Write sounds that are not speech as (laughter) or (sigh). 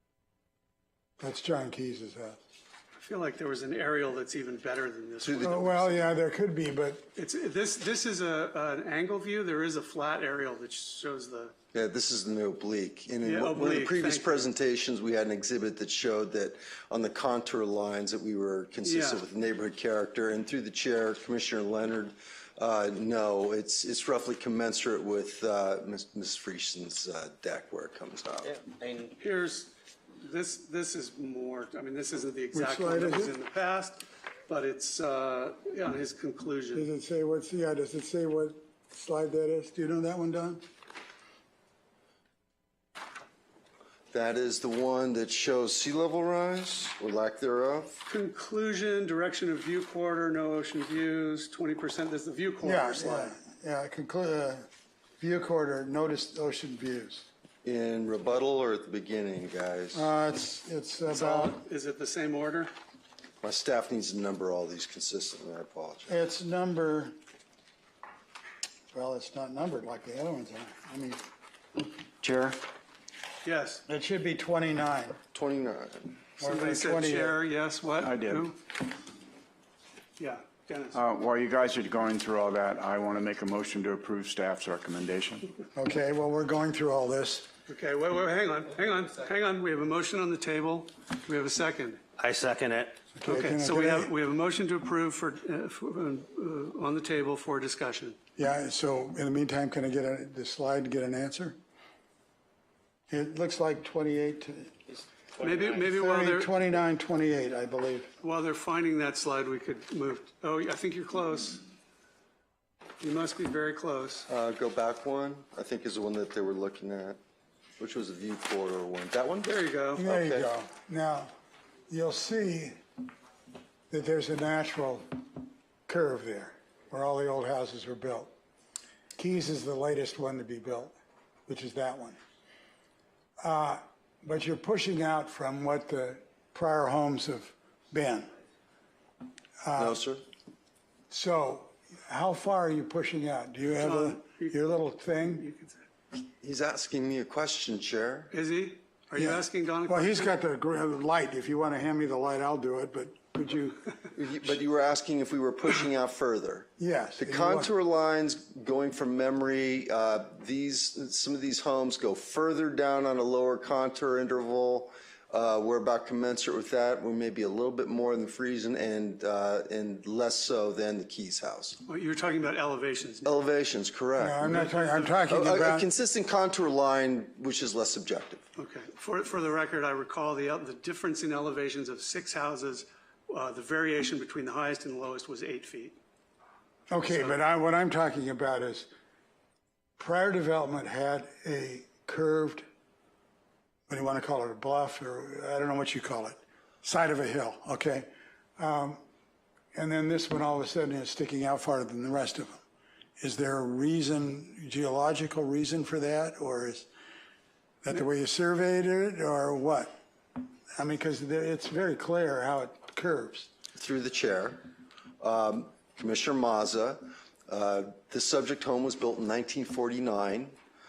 That's John Keyes's house. I feel like there was an aerial that's even better than this one. Oh, well, yeah, there could be, but It's, this, this is a, an angle view. There is a flat aerial that shows the, Yeah, this is in the oblique. And in Yeah, one one of the oblique, previous thank you. presentations, we had an exhibit that showed that on the contour lines that we were consistent Yeah. with neighborhood character. And through the chair, Commissioner Leonard, uh, no, it's, it's roughly commensurate with uh, Ms. Ms. Friesen's uh, deck where it comes out. And here's, this, this is more, I mean, this isn't the exact slide one that is was it? in the past, but it's, uh, on his conclusion. does it say what's, yeah, does it say what slide that is? Do you know that one, Don? That is the one that shows sea level rise or lack thereof. Conclusion, direction of view quarter, no ocean views, twenty percent, that's the view Yeah, quarter yeah, Oh, slide. yeah, conclude, uh, view quarter, noticed ocean views. In rebuttal or at the beginning, guys? Uh, it's, it's So, about, is it the same order? My staff needs to number all these consistently, I apologize. it's number, well, it's not numbered like the other ones are. I mean, Chair, Yes. it should be 29. 29. or Somebody said 28. chair, yes, what? I did. Who? Yeah, Dennis. uh, while you guys are going through all that, I want to make a motion to approve staff's recommendation. Okay, well, we're going through all this. Okay, wait, wait, hang on, hang on, hang on. We have a motion on the table. We have a second. I second it. Okay, can I- so we can I- have, we have a motion to approve for, uh, for, uh, on the table for discussion. Yeah, so in the meantime, can I get a- the slide to get an answer? It looks like 28, to- Maybe, maybe while 30, they're, 29, 28, I believe. while they're finding that slide, we could move, oh, I think you're close. You must be very close. Uh, Go back one, I think is the one that they were looking at, which was the view corridor oh one. That one? There you go. There you Okay. go. Now, you'll see that there's a natural curve there where all the old houses were built. Keys is the latest one to be built, which is that one. Uh, But you're pushing out from what the prior homes have been. Uh, No, sir? So how far are you pushing out? Do you have a, John, you- your little thing? You can say- He's asking me a question, Chair. Is he? Are you Yeah. asking Don a Well, question? he's got the gr- light. If you want to hand me the light, I'll do it, but could you, (laughs) You- But you were asking if we were pushing out further. yes. The if you want- contour lines going from memory, uh, these, some of these homes go further down on a lower contour interval. Uh, We're about commensurate with that. We may be a little bit more than Friesen and, uh, and less so than the Keys House. Well, oh, You were talking about elevations. Elevations, correct. No, I'm not talking, I'm talking A- A, a about, consistent contour line, which is less subjective. Okay. For, for the record, I recall the, el- the difference in elevations of six houses, uh, the variation between the highest and lowest was eight feet. okay, but I, what I'm talking about is prior development had a curved, what do you want to call it, a bluff, or I don't know what you call it, side of a hill, okay? Um, And then this one all of a sudden is sticking out farther than the rest of them. Is there a reason, geological reason for that, or is that the way you surveyed it, or what? I mean, because it's very clear how it curves. Through the chair, um, Commissioner Mazza, uh, the subject home was built in 1949.